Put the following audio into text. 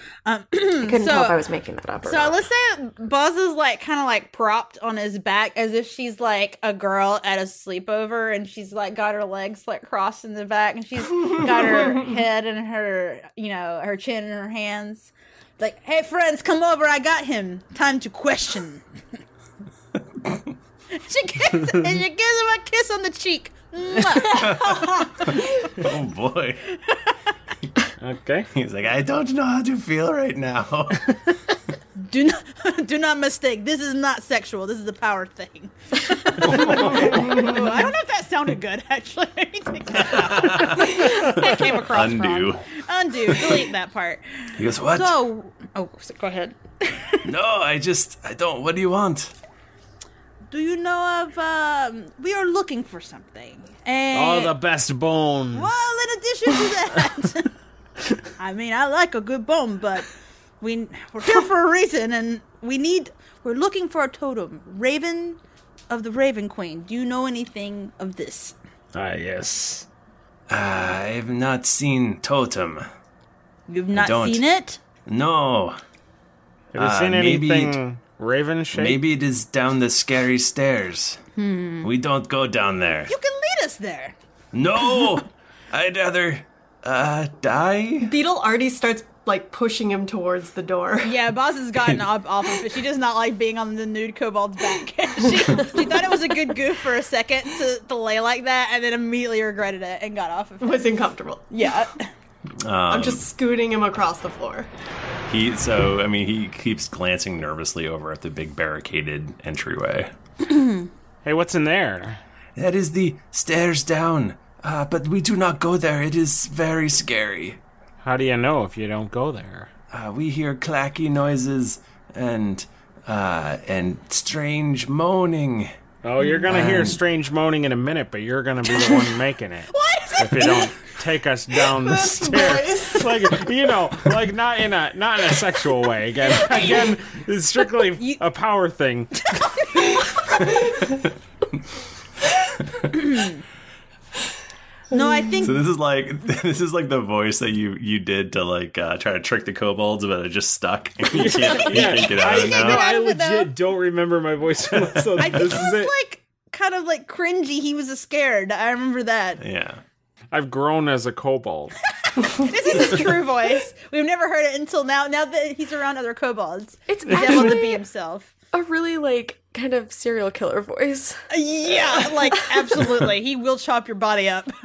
Um, I couldn't so- tell if I was making that up. Or So not. let's say Buzz is like kind of like propped on his back as if she's like a girl at a sleepover and she's like got her legs like crossed in the back and she's got her head and her, you know, her chin in her hands. Like, hey, friends, come over. I got him. Time to question. she gives, and she gives him a kiss on the cheek. Mwah. Oh boy. okay. He's like, I don't know how to feel right now. do not, do not mistake. This is not sexual. This is a power thing. Ooh, I don't know if that sounded good. Actually, I need to take that out. That came across Undo. wrong. Undo. Delete that part. He goes, what? So, oh, so go ahead. No, I just, I don't. What do you want? Do you know of? Um, we are looking for something. All Eh. And the best bones. well, in addition to that, I mean, I like a good bone, but we we're here for a reason, and we need. We're looking for a totem, Raven of the Raven Queen. Do you know anything of this? Ah, yes. I have Uh, not seen totem. You've not don't. seen it. No. Have you Uh, seen maybe- anything raven shaped? Maybe it is down the scary stairs. Hmm. We don't go down there. You can lead us there. No! I'd rather uh die. Beetle already starts like pushing him towards the door. Yeah, Boz has gotten up off of it. She does not like being on the nude kobold's back. she, she thought it was a good goof for a second to, to lay like that, and then immediately regretted it and got off of it. Was uncomfortable. Yeah. Um, I'm just scooting him across the floor. he. So I mean, he keeps glancing nervously over at the big barricaded entryway. hey, what's in there? That is the stairs down. Uh, but we do not go there. It is very scary. How do you know if you don't go there? Uh, we hear clacky noises and uh, and strange moaning. Oh, you're gonna hear And- strange moaning in a minute, but you're gonna be the one making it. If you don't take us down the stairs, like you know, like not in a not in a sexual way. Again, again, it's strictly a power thing. No, I think So this is like this is like the voice that you you did to like uh, try to trick the kobolds, but it just stuck. And you can't, you can't get out of I, it no, now. I out of it, though. legit don't remember my voice. So this I think he is was it. like kind of like cringy. He was scared. I remember that. Yeah. I've grown as a kobold. This is his true voice. We've never heard it until now. Now that he's around other kobolds, it's he's able to be actually himself. a really like kind of serial killer voice. Yeah, like absolutely. He will chop your body up.